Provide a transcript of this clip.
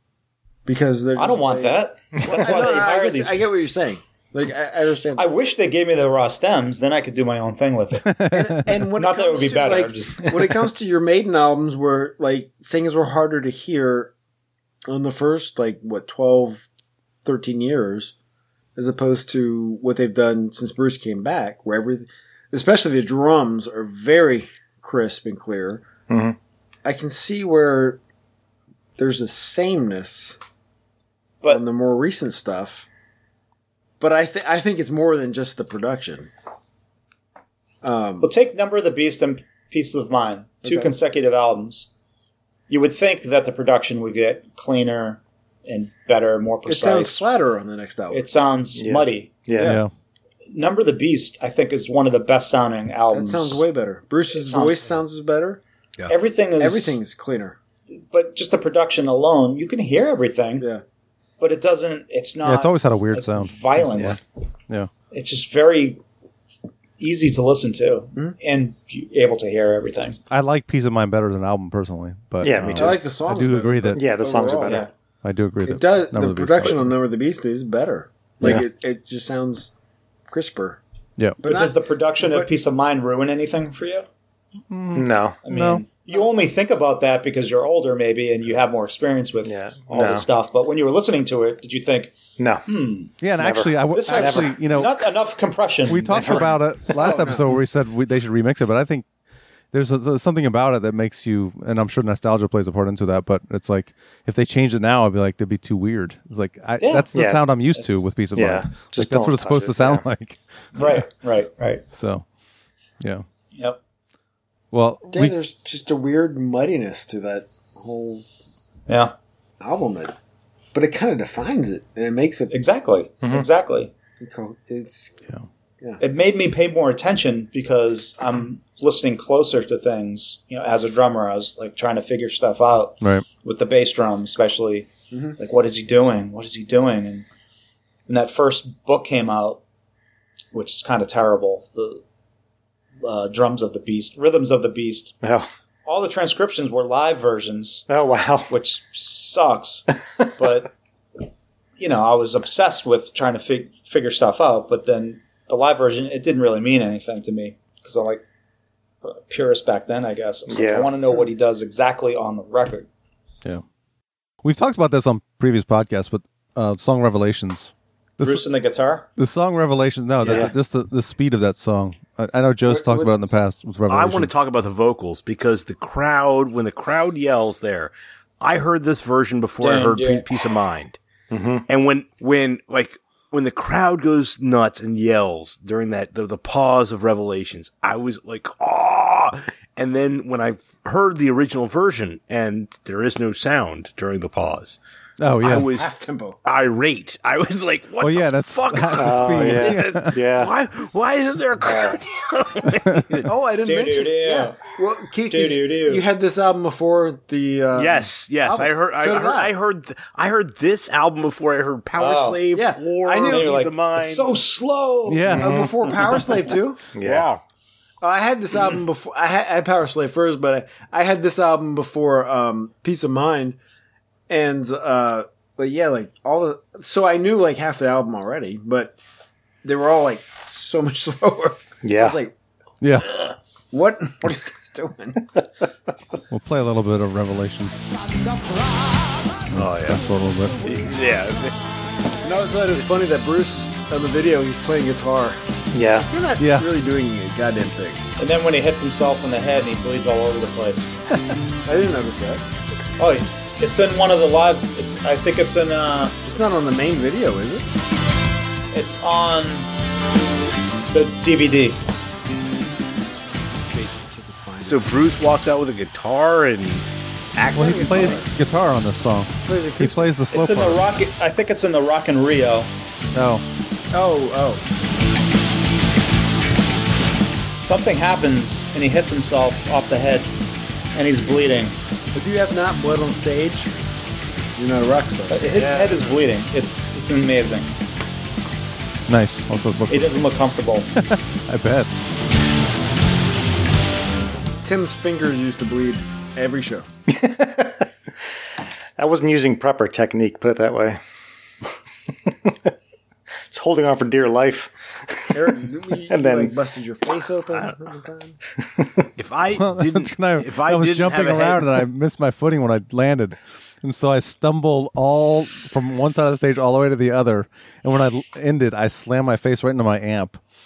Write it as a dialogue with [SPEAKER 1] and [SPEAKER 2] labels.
[SPEAKER 1] because they're
[SPEAKER 2] i don't
[SPEAKER 1] just
[SPEAKER 2] want
[SPEAKER 1] like-
[SPEAKER 2] that that's why
[SPEAKER 1] No,
[SPEAKER 2] they
[SPEAKER 1] no,
[SPEAKER 2] hire
[SPEAKER 1] I, get,
[SPEAKER 2] these
[SPEAKER 1] I get what you're saying. Like I, I understand.
[SPEAKER 2] I wish they gave me the raw stems then i could do my own thing with it
[SPEAKER 1] and when
[SPEAKER 2] not that it
[SPEAKER 1] comes
[SPEAKER 2] would be
[SPEAKER 1] to,
[SPEAKER 2] better
[SPEAKER 1] like,
[SPEAKER 2] I'm just
[SPEAKER 1] when it comes to your maiden albums, where like things were harder to hear on the first like what 12, 13 years, as opposed to what they've done since Bruce came back, where every, especially the drums are very crisp and clear.
[SPEAKER 2] Mm-hmm.
[SPEAKER 3] Mhm.
[SPEAKER 1] I can see where there's a sameness
[SPEAKER 2] but
[SPEAKER 1] on the more recent stuff. But I think I think it's more than just the production. Um,
[SPEAKER 2] Well, take Number of the Beast and Peace of Mind, two
[SPEAKER 1] Okay.
[SPEAKER 2] consecutive albums. You would think that the production would get cleaner and better, more
[SPEAKER 1] it
[SPEAKER 2] precise.
[SPEAKER 1] sounds flatter on the next album.
[SPEAKER 2] It sounds muddy.
[SPEAKER 3] yeah.
[SPEAKER 4] Yeah.
[SPEAKER 2] Number of the Beast, I think, is one of the best sounding
[SPEAKER 1] That
[SPEAKER 2] albums.
[SPEAKER 1] sounds way better. Bruce's
[SPEAKER 2] It sounds-
[SPEAKER 1] voice sounds is better.
[SPEAKER 2] Everything is
[SPEAKER 1] Everything's cleaner.
[SPEAKER 2] but just the production alone, you can hear everything.
[SPEAKER 1] Yeah.
[SPEAKER 2] But it doesn't. It's not.
[SPEAKER 4] Yeah, it's always had a weird sound.
[SPEAKER 2] violent.
[SPEAKER 4] Yeah.
[SPEAKER 2] It's just very easy to listen to
[SPEAKER 1] Hmm?
[SPEAKER 2] and you're able to hear everything.
[SPEAKER 4] I like Peace of Mind better than album personally, but
[SPEAKER 3] Yeah, me
[SPEAKER 4] um,
[SPEAKER 3] too. I
[SPEAKER 1] like the songs
[SPEAKER 4] I do
[SPEAKER 1] better,
[SPEAKER 4] agree that.
[SPEAKER 1] but-
[SPEAKER 3] yeah, the songs are
[SPEAKER 1] Overall,
[SPEAKER 3] better.
[SPEAKER 4] I do agree that.
[SPEAKER 1] It does.
[SPEAKER 4] Number
[SPEAKER 1] The
[SPEAKER 4] of Beast-
[SPEAKER 1] production on Number of the Beast is better. Like
[SPEAKER 4] Yeah.
[SPEAKER 1] it, it just sounds crisper.
[SPEAKER 4] Yeah.
[SPEAKER 2] But, does the
[SPEAKER 1] not-
[SPEAKER 2] production of
[SPEAKER 1] but-
[SPEAKER 2] Peace of Mind ruin anything for you?
[SPEAKER 3] No,
[SPEAKER 2] I mean,
[SPEAKER 4] No.
[SPEAKER 2] you only think about that because you're older, maybe, and you have more experience with all
[SPEAKER 3] no.
[SPEAKER 2] this stuff. But when you were listening to it, did you think
[SPEAKER 3] no.
[SPEAKER 4] Yeah, and
[SPEAKER 3] Never.
[SPEAKER 4] actually, I w-
[SPEAKER 2] this has
[SPEAKER 4] actually, you know,
[SPEAKER 2] not enough compression?
[SPEAKER 4] we talked
[SPEAKER 2] Never.
[SPEAKER 4] about it last episode where we said we, they should remix it, but I think there's a, something about it that makes you, and I'm sure nostalgia plays a part into that. But it's like if they changed it now, I'd be like, that'd be too weird. It's like I,
[SPEAKER 2] Yeah.
[SPEAKER 4] that's the
[SPEAKER 3] Yeah.
[SPEAKER 4] sound I'm used to with Peace of
[SPEAKER 3] yeah.
[SPEAKER 4] Mind. Like,
[SPEAKER 3] Just
[SPEAKER 4] that's
[SPEAKER 3] don't
[SPEAKER 4] what it's supposed to
[SPEAKER 3] touch
[SPEAKER 4] sound
[SPEAKER 3] it,
[SPEAKER 4] like.
[SPEAKER 2] right, right, right.
[SPEAKER 4] So, yeah.
[SPEAKER 2] Yep.
[SPEAKER 4] Well,
[SPEAKER 1] Yeah,
[SPEAKER 4] we,
[SPEAKER 1] there's just a weird muddiness to that whole
[SPEAKER 2] Yeah.
[SPEAKER 1] album. That, but it kind of defines it and it makes it.
[SPEAKER 2] Exactly. Exactly.
[SPEAKER 1] co- It's
[SPEAKER 4] Yeah.
[SPEAKER 2] It made me pay more attention because I'm listening closer to things. You know, as a drummer, I was like trying to figure stuff out
[SPEAKER 4] Right.
[SPEAKER 2] with the bass drum, especially like what is he doing? What is he doing? And when that first book came out, which is kind of terrible, the uh, drums of the beast, rhythms of the beast. All the transcriptions were live versions.
[SPEAKER 3] Oh wow,
[SPEAKER 2] which sucks. but you know, I was obsessed with trying to fig- figure stuff out. But then the live version, it didn't really mean anything to me because I'm like a purist back then, I guess. I, was like,
[SPEAKER 4] Yeah.
[SPEAKER 2] I want to know what he does exactly on the record.
[SPEAKER 4] Yeah. We've talked about this on previous podcasts, but uh, song Revelations. This,
[SPEAKER 2] Bruce and the guitar.
[SPEAKER 4] the song Revelations. No, the-
[SPEAKER 5] Yeah.
[SPEAKER 4] the, just the, the speed of that song. I, I know Joe's
[SPEAKER 5] What-
[SPEAKER 4] talked
[SPEAKER 5] what-
[SPEAKER 4] about it in the past with
[SPEAKER 5] I
[SPEAKER 4] Revelations.
[SPEAKER 5] want to talk about the vocals because the crowd, when the crowd yells there, I heard this version before I
[SPEAKER 4] Dun,
[SPEAKER 5] heard
[SPEAKER 4] dun.
[SPEAKER 5] Pe- Peace of Mind.
[SPEAKER 4] Mm-hmm.
[SPEAKER 5] And when, when, like, when the crowd goes nuts and yells during that, the, the pause of Revelations, I was like, ah. And then when I heard the original version and there is no sound during the pause.
[SPEAKER 4] Oh, yeah.
[SPEAKER 5] I was
[SPEAKER 4] Half
[SPEAKER 1] tempo.
[SPEAKER 5] irate. I was like, what
[SPEAKER 4] Oh,
[SPEAKER 5] the
[SPEAKER 4] yeah, that's
[SPEAKER 5] fuck Oh, is
[SPEAKER 4] half the
[SPEAKER 5] this?
[SPEAKER 4] speed.
[SPEAKER 5] Yes.
[SPEAKER 4] Yeah.
[SPEAKER 5] Why, why isn't there a crowd yelling?
[SPEAKER 1] oh, I didn't mention.
[SPEAKER 5] Do-do-do.
[SPEAKER 1] Yeah. Well, Keith, you,
[SPEAKER 5] Do-do-do.
[SPEAKER 1] you had this album before the. Uh,
[SPEAKER 5] Yes, yes. I
[SPEAKER 1] album.
[SPEAKER 5] heard, I,
[SPEAKER 1] So
[SPEAKER 5] heard
[SPEAKER 1] did
[SPEAKER 5] I heard th- I heard this album before I heard Power
[SPEAKER 1] Oh.
[SPEAKER 5] Slave
[SPEAKER 1] Yeah.
[SPEAKER 5] War.
[SPEAKER 1] I knew-
[SPEAKER 5] Peace
[SPEAKER 1] You're like,
[SPEAKER 5] of Mine.
[SPEAKER 1] "It's
[SPEAKER 2] so slow.
[SPEAKER 4] Yeah.
[SPEAKER 1] Uh, before Power Slave too.
[SPEAKER 5] Yeah.
[SPEAKER 1] Oh, I had this album before. I had, I had Power Slave first, but I, I had this album before um, Peace of Mind, and uh, but yeah, like all the so I knew like half the album already, but they were all like so much slower.
[SPEAKER 4] Yeah.
[SPEAKER 1] I was like,
[SPEAKER 4] yeah.
[SPEAKER 1] what? What are you guys doing?
[SPEAKER 4] We'll play a little bit of Revelations.
[SPEAKER 5] Oh, yeah.
[SPEAKER 4] That's a little bit.
[SPEAKER 5] Yeah.
[SPEAKER 1] And I always thought it was funny that Bruce on the video he's playing guitar.
[SPEAKER 3] Yeah.
[SPEAKER 1] You're not
[SPEAKER 4] Yeah.
[SPEAKER 1] really doing a goddamn thing.
[SPEAKER 2] And then when he hits himself in the head and he bleeds all over the place.
[SPEAKER 1] I didn't notice that.
[SPEAKER 2] Oh, it's in one of the live. It's I think it's in. Uh,
[SPEAKER 1] it's not on the main video, is it?
[SPEAKER 2] It's on the DVD.
[SPEAKER 5] So Bruce walks out with a guitar and acts
[SPEAKER 4] Well, he plays guitar on this song.
[SPEAKER 1] Plays
[SPEAKER 4] he plays the slow
[SPEAKER 2] It's in the
[SPEAKER 4] part.
[SPEAKER 2] rock. I think it's in the Rock and Rio.
[SPEAKER 4] Oh,
[SPEAKER 1] Oh, oh.
[SPEAKER 2] Something happens and he hits himself off the head, and he's bleeding.
[SPEAKER 1] If you have not blood on stage, you're not a rock star.
[SPEAKER 2] But his head is bleeding. It's it's amazing.
[SPEAKER 4] nice. Also, look,
[SPEAKER 2] He doesn't look comfortable.
[SPEAKER 4] I bet.
[SPEAKER 1] Tim's fingers used to bleed every show.
[SPEAKER 3] I wasn't using proper technique, put it that way. Just holding on for dear life.
[SPEAKER 1] Eric, you, you,
[SPEAKER 3] And then-
[SPEAKER 1] like busted your face open. one time.
[SPEAKER 5] If I
[SPEAKER 4] Well, that's
[SPEAKER 5] didn't,
[SPEAKER 4] 'cause I,
[SPEAKER 5] if I,
[SPEAKER 4] was
[SPEAKER 5] didn't
[SPEAKER 4] jumping
[SPEAKER 5] have a head-
[SPEAKER 4] around and I missed my footing when I landed, and so I stumbled all from one side of the stage all the way to the other. And when I l- ended, I slammed my face right into my amp,